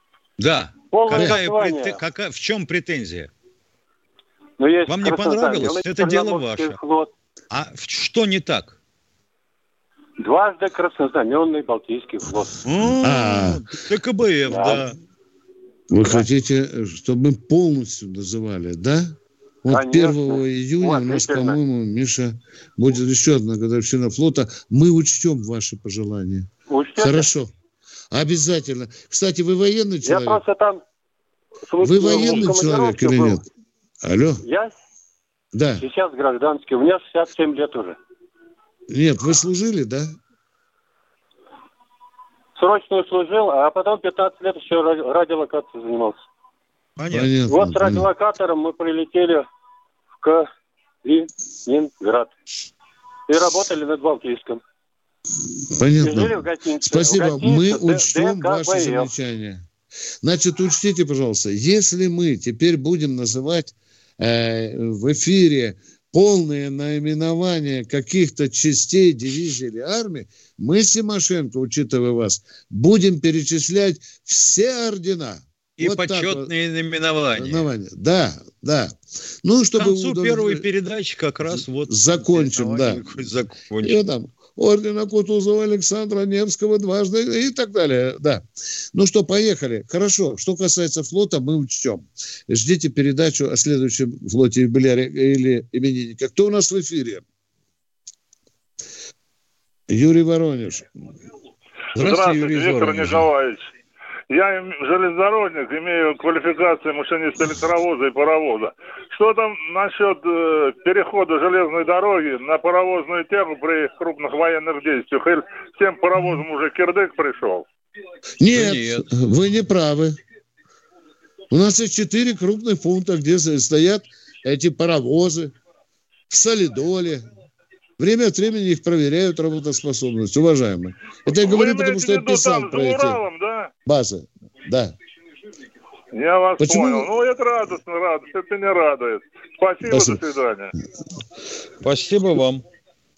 Да. Полное Какая прете- какая- в чем претензия? Ну, есть Вам не понравилось? Это дело ваше. Флот, А что не так? дважды краснознаменный Балтийский флот. А. ТКБФ, Да. Вы хотите, чтобы мы полностью называли, да? Вот Конечно. 1 июня у нас, по-моему, Миша, будет еще одна годовщина флота. Мы учтем ваши пожелания. Учтете? Хорошо. Обязательно. Кстати, вы военный Я человек? просто там... Вы военный человек или был. Алло? Я Да. сейчас гражданский, у меня 67 лет уже. Нет, вы служили, да? Срочную служил, а потом 15 лет еще ради- радиолокацией занимался. Понятно. Вот с понятно. радиолокатором мы прилетели в Калининград. И работали над Балтийском. Понятно. гостинице. Спасибо. Мы учтем ДКБФ. ваши замечания. Значит, учтите, пожалуйста, если мы теперь будем называть э, в эфире полное наименование каких-то частей дивизии или армии, мы с Тимошенко, учитывая вас, будем перечислять все ордена. И Вот так вот. почетные наименования. Наименования. Да, да. Ну, К чтобы концу удов- первой передачи как раз вот закончим, да. закончим. И там ордена Кутузова, Александра Невского дважды и так далее. Да. Ну что, поехали. Хорошо. Что касается флота, мы учтем. Ждите передачу о следующем флоте юбиляре или именинника. Кто у нас в эфире? Юрий Воронеж. Здравствуйте, Виктор Николаевич. Я железнодорожник, имею квалификацию машиниста электровоза и паровоза. Что там насчет э, перехода железной дороги на паровозную тему при крупных военных действиях? Или всем паровозам уже кирдык пришел? Нет, вы не правы. У нас есть четыре крупных пункта, где стоят эти паровозы в солидоле. Время от времени их проверяют работоспособность, уважаемые. Это я говорю, потому что я писал там, про эти да? базы. Да. Я вас Почему? понял. Ну, это радостно, радостно. Это не радует. Спасибо, Спасибо. до свидания. Спасибо вам.